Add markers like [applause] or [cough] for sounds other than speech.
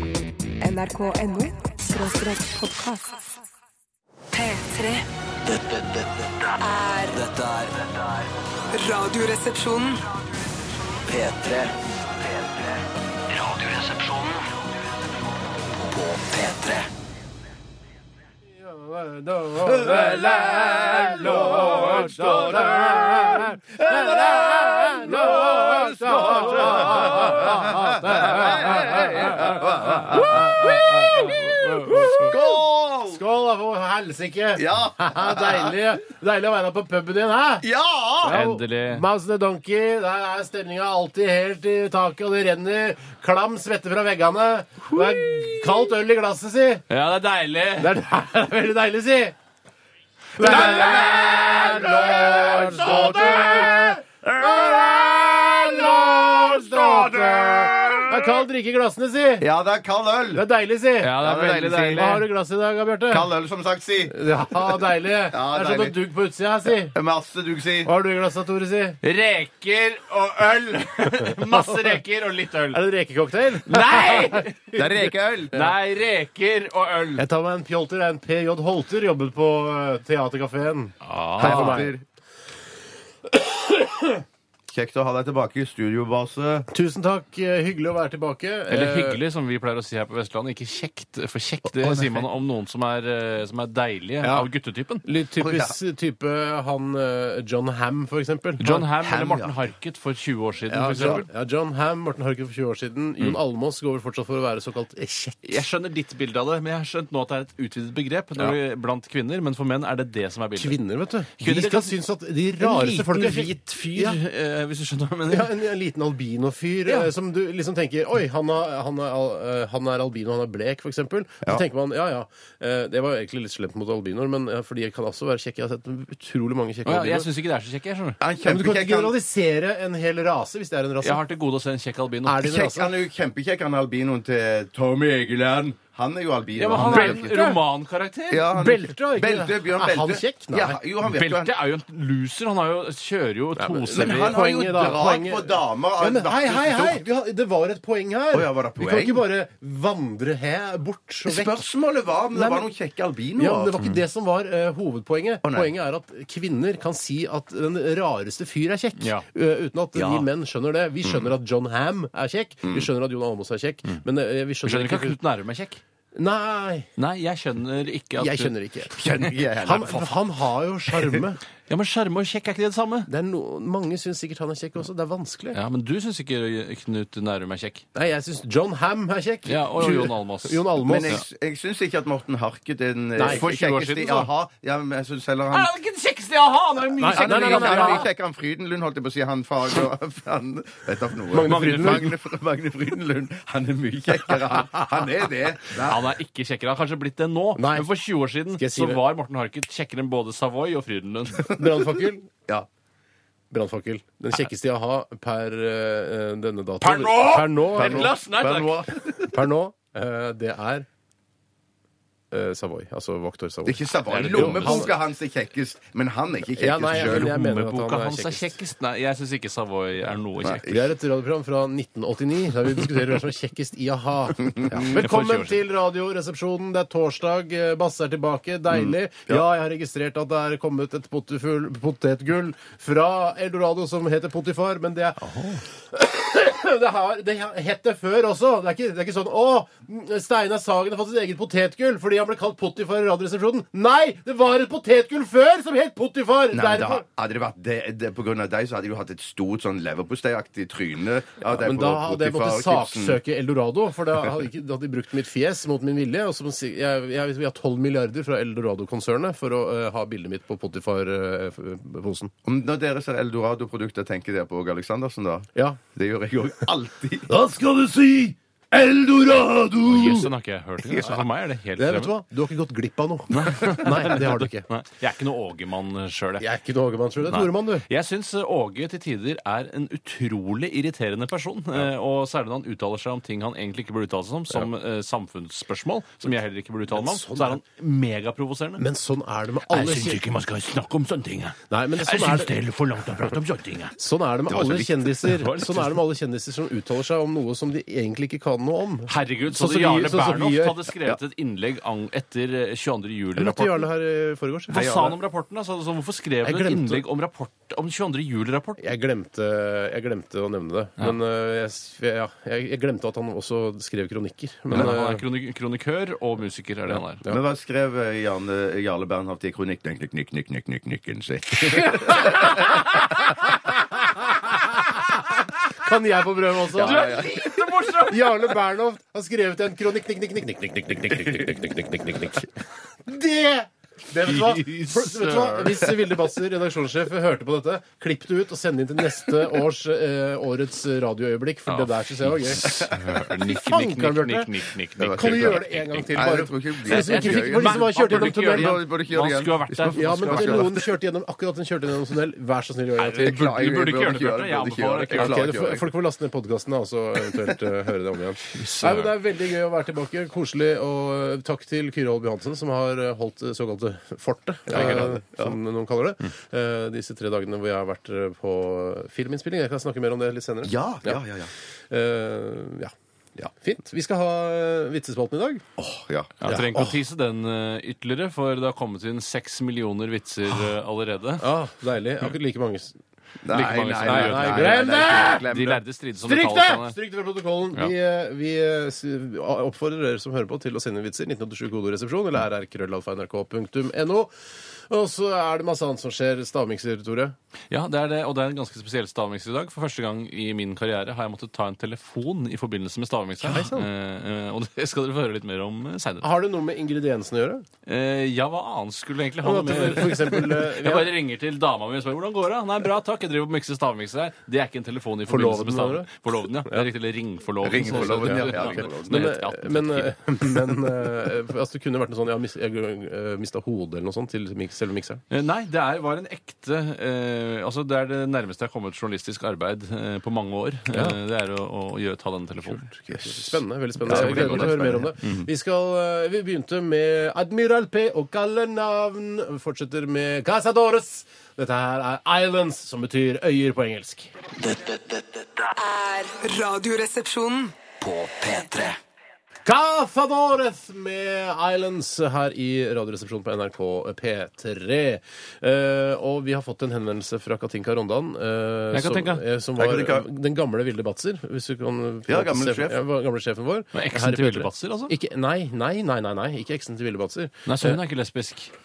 NRK.no skråstrek podkast. P3 Dette, dette, dette, er dette er dette er Radioresepsjonen. P3. P3. Radioresepsjonen på P3. Lord står der. Lord står Skål! Skål, da, for helsike. Ja. deilig, deilig å være på puben din, hæ? Ja! Endelig. Mouse the Donkey, der er stemninga alltid helt i taket, og det renner klam svette fra veggene. Det er kaldt øl i glasset, si. Ja, det er deilig. Det er, det er veldig deilig, si. Det er Lord Ståte! Det er kald drikke i glassene, si. Ja, det er kald øl. Det er deilig, si. Ja, det er veldig deilig. Hva har du deilig. i glasset i dag, Bjarte? Kald øl, som sagt, si. [laughs] Ja, deilig. det er sånn deilig. noe dugg på utsida her, si. Masse dugg, si. Hva har du i glasset, Tore, si? Reker og øl. [laughs] Masse reker og litt øl. Er det en rekecocktail? [laughs] Nei! Det er rekeøl. Nei, reker og øl. Jeg tar meg en pjolter. En PJ Holter jobbet på eh, Theatercaféen. Ah. Hei, for Petter. Kjekt å ha deg tilbake i studiobase. Tusen takk. eh, Hyggelig å være tilbake. Eller Eh, hyggelig, som vi pleier å si her på Vestlandet. Ikke kjekt, for kjekt det sier man om noen som er, eh, som er deilige Ja. av guttetypen. Litt typisk type han eh, John Ham, for eksempel. John Ham eller Ham, Morten ja. Harket for 20 år siden, Ja, John, for eksempel. Mm. ja, John Ham, Morten Harket for 20 år siden. Jon Almås går vel fortsatt for å være såkalt kjekk. Jeg skjønner ditt bilde av det, men jeg har skjønt nå at det er et utvidet begrep Ja. når vi, blant kvinner. Men for menn er det det som er bildet. Kvinner, vet du. Kvinner de skal kan- synes at de En rareste liten folk er kjekke. hvit fyr, Ja. eh, hvis du skjønner hva jeg mener. Ja, en, en liten albinofyr Ja. eh, som du liksom tenker Oi, han er, han er, al- eh, han er albino, han er blek, for eksempel. Så Ja. tenker man ja ja, eh, det var jo egentlig litt slemt mot albinoer, men eh, for de kan også være kjekke. Jeg har sett utrolig mange Å, kjekke ja, jeg albinoer. syns ikke det er så kjekk, jeg. skjønner du. Han er Ja, men du kan kjempekjekk. ikke Han, generalisere en hel rase hvis det er en rase. Jeg har til gode å se en kjekk albino. Altså, Er det en kjekk, rase? han er jo kjempekjekk, han albinoen til Tommy Egeland. Han er jo albino. Ja, men han er en Belte. romankarakter. Ja, han er- Belte, da, ikke? Belte, Bjørn Belte. Er han kjekk? Nei. Ja, jo, han vet jo Belte han. er jo en loser. Han har jo, kjører jo toser. Men han har jo Poenget da, drag på poenget- damer. altså. Ja, men hei, hei, hei! Vi har, det var et poeng her. Å, ja, var det Vi kan poeng? ikke bare vandre he bort og vekk. Spørsmålet var om Nei, det men- var noen kjekke Ja, men Det albinoer. var ikke det som var eh, hovedpoenget. Mm. nei. Poenget er at kvinner kan si at den rareste fyr er kjekk. Ja. ø, uten at Ja. Mm. vi menn skjønner det. Vi skjønner at John Ham er kjekk. Vi skjønner at Jon Almaas er kjekk. Men eh, vi Jeg skjønner, skjønner ikke at Knut Nærum er kjekk. Nei, Nei, jeg skjønner ikke at jeg skjønner ikke. [laughs] Skjønner ikke jeg Han, heller. han har jo sjarme. [laughs] Ja, Men sjarme og kjekk er ikke det det samme? Det er no, mange syns sikkert han er kjekk også. Det er vanskelig. Ja, Men du syns ikke Knut Nærum er kjekk. Nei, jeg syns John Ham er kjekk. Ja, Og Jon Almaas. Jon Almaas. Men jeg, jeg syns ikke at Morten Harket er den eh, Nei, for 20 år siden, så. aha. Ja, men jeg synes heller han Er han ikke den kjekkeste jeg har? Han er jo mye Nei, han kjekkere. er nei, mye- nei, han er nei. mye kjekkere enn Frydenlund, holdt jeg på å si. Han fag [laughs] han, vet du noe? Magne Frydenlund. Magne, Fr- Magne Frydenlund. Han er mye kjekkere, han. Han er [laughs] det. Nei. Han er ikke kjekkere. Han har kanskje blitt det nå, Nei. men for 20 år siden Skal jeg si så det? var Morten Harket kjekkere enn både Savoy og [laughs] Frydenlund. [laughs] Brannfakkel. Ja. Brannfakkel. Den kjekkeste jeg har per eh, denne dato. Per nå? Per nå, Per nå. Glass, nei, takk. Benoit. Per nå, eh, det er eh, Savoy. Altså Vaktor Det Savoy. er ikke Savoy. det Lommeboka hans er kjekkest, men han er ikke Ja, nei, kjekkest jeg- sjøl. jeg mener at han Lommeboka er hans er kjekkest. kjekkest. Nei, jeg syns ikke Savoy er noe kjekk. Vi er et radioprogram fra 1989 der vi diskuterer hvem som er kjekkest i a-ha. Ja. Velkommen til Radioresepsjonen. Det er torsdag. eh, Basse er tilbake. Deilig. Ja, jeg har registrert at det er kommet et potefull- potetgull fra Eldorado som heter Potifar, men det er [coughs] Det har det har hett det før også. Det er ikke, det er ikke sånn 'Å, Steinar Sagen har fått sitt eget potetgull fordi han ble kalt Potifar i Radioresepsjonen'. Nei! Det var et potetgull før som het Potifar! Nei, da Derfor hadde det vært det, det, På grunn av deg så hadde du hatt et stort sånn leverposteiaktig tryne. av deg Men på da hadde jeg måttet Potifar-kidsen. saksøke Eldorado, for da hadde, ikke, da hadde de brukt mitt fjes mot min vilje. Og så må si, jeg, jeg, vi har 12 milliarder fra Eldorado-konsernet for å eh, ha bildet mitt på eh, Potifar-posen. Om Når dere ser Eldorado-produkter, tenker dere på Åge Aleksandersen, da? Ja. Det gjør jeg òg alltid. Hva skal du si? Eldorado! Jøss, den har ikke jeg hørt engang. Så for meg er det helt Det, vet du fremmed. hva? Du har ikke gått glipp av noe. [laughs] Nei, det har du ikke. Nei, jeg er ikke noe Åge-mann eh, sjøl, Jeg er ikke noe Ågemann, sjøl. Du er Nordmann, du. Jeg syns eh, Åge til tider er en utrolig irriterende person. eh, Og særlig når han uttaler seg om ting han egentlig ikke burde uttale seg om, som eh, samfunnsspørsmål, som jeg heller ikke burde uttale meg om. sånn Så er han megaprovoserende. Men sånn er det med alle kjen- ikke man skal snakke om sånne ting. jeg. Nei, men sånn er det. er for langt å prate om sånne ting. jeg. Sånn er det med var så alle likt. kjendiser var litt Sånn er [laughs] det med alle kjendiser som uttaler seg om noe som de egentlig ikke kan noe om. Herregud, så Sånn som hadde vi- Jarle sånn som vi Bernhoft gjør. hadde skrevet et innlegg ang- etter Jeg eh, 22. møtte juli-rapporten. Jarle her eh, i forgårs. Hva sa han om rapporten? da? Så, så hvorfor skrev Jeg du et glemte- innlegg om, rapport, om 22. juli-rapport? Jeg glemte, jeg glemte å nevne det. Men øh, jeg, s- ja, jeg, jeg glemte at han også skrev kronikker. Men, Men eh, han er øh, kronik kronikør og musiker, er det han er. Men hva skrev eh, Jarle, Jarle Bernhoft i kronikken knikk, knikk, knikk, knikk, knikk, knikken sin? kan jeg få prøve også? er lite morsom! Jarle Bernhoft har skrevet en kronikk nikk, nikk, nikk, nikk, nikk, nikk, nikk, nikk, nikk, nikk, nikk, nikk, nikk, nikk. Det! Det vet du hva? Fy For, vet du hva? søren. Hvis Vilde Basser, redaksjonssjef, hørte på dette, klipp det ut og send det inn til neste års, eh, årets radioøyeblikk, for det der syns jeg var gøy. Nikk, Faen, nikk, kan nikk, du nikk, gjøre nikk, nikk, var nikk. Kan du gjøre det en gang til, Nei, bare? jeg tror ikke For de som ikke fikk- for de som har kjørt gjennom tunnel Man burde ikke gjøre det Man igjen. skulle ha vært Ja, der. men Man skulle ha vært noen kjørte gjennom akkurat den kjørte gjennom tunnel. Vær så snill, gjør det en Jeg til. Du klarer- jeg burde burde ikke gjøre det, ikke gjøre det. Bjarte. Jeg burde Jeg ikke anbefaler gjøre det. det. Ok, folk får laste ned podkasten og så eventuelt eh, høre det om igjen. Nei, men det er veldig gøy å være tilbake. Koselig. Og eh, takk til Kyrre Holby Hansen, som har eh, holdt det såkalte fortet, eh, som noen kaller det, eh, disse tre dagene hvor jeg har vært eh, på filminnspilling. Jeg kan snakke mer om det litt senere. Ja, ja, ja. ja. Eh, ja. ja. Fint. Vi skal ha eh, vitsespalten i dag. Åh, ja. Jeg trenger ikke å tise den eh, ytterligere, for det har kommet inn seks millioner vitser eh, allerede. Ah, deilig. Akkurat like mange s- Nei, Like mange som gjør det. Glem det! glem De lærde strides om Stryk det! metallstandene. Stryk det fra protokollen. Ja. Vi, eh, vi eh, s- oppfordrer dere som hører på, til å sende inn vitser. 1987 kodoresepsjon eller rrkrøllalfa.nrk.no. Og så er det masse annet som skjer. Stavmikser, Tore. Ja, det er det, og det er en ganske spesiell stavmikser i dag. For første gang i min karriere har jeg måttet ta en telefon i forbindelse med stavmikseren. Eh, eh, og det skal dere få høre litt mer om eh, senere. Har det noe med ingrediensene å gjøre? Eh, ja, hva annet skulle egentlig ha Sånn at noe med du For eksempel [laughs] eh, vi Jeg har- bare ringer til dama mi og spør hvordan går det Nei, bra, takk. Jeg driver og mikser stavmikser her. Det er ikke en telefon i Forloveden, forbindelse med mener stavmikser. du? Forloveden, ja. Det er riktig. Eller ringforloven. Ringforloven, sånn ja, som det ja, heter. ringforloven. Nå Men, heter det eh, 1854. men, eh, [laughs] men eh, altså, det kunne vært noe sånn Jeg, har mis- jeg mista hodet eller noe sånt til mik- selve mikseren. Eh, Nei, det er, var en ekte eh, Altså, det er det nærmeste jeg har kommet journalistisk arbeid eh, på mange år. Eh, det er å, å gjøre, ta denne telefonen. Spennende. veldig spennende. Ja, Jeg gleder meg til å høre mer om det. Vi, skal, eh, vi begynte med Admiral P og kallenavn. Vi fortsetter med Casadores. Dette her er Islands, som betyr øyer på engelsk. Dette, dette, dette er Er Radioresepsjonen. på P3. Casadores med Islands her i Radioresepsjonen på NRK P3. Eh, og vi har fått en henvendelse fra Katinka Rondan, eh, Hei, som, Katinka. eh, som Hei, var Katinka. eh, den gamle Vilde Batzer. Hvis du kan Ja, gamle sjef. Ja, gamle sjefen vår. Men eksen Her i til P3. Vilde Batzer, altså? Ikke, nei, nei, nei, nei, nei. Ikke eksen til Vilde Batzer. Nei, så hun er ikke lesbisk.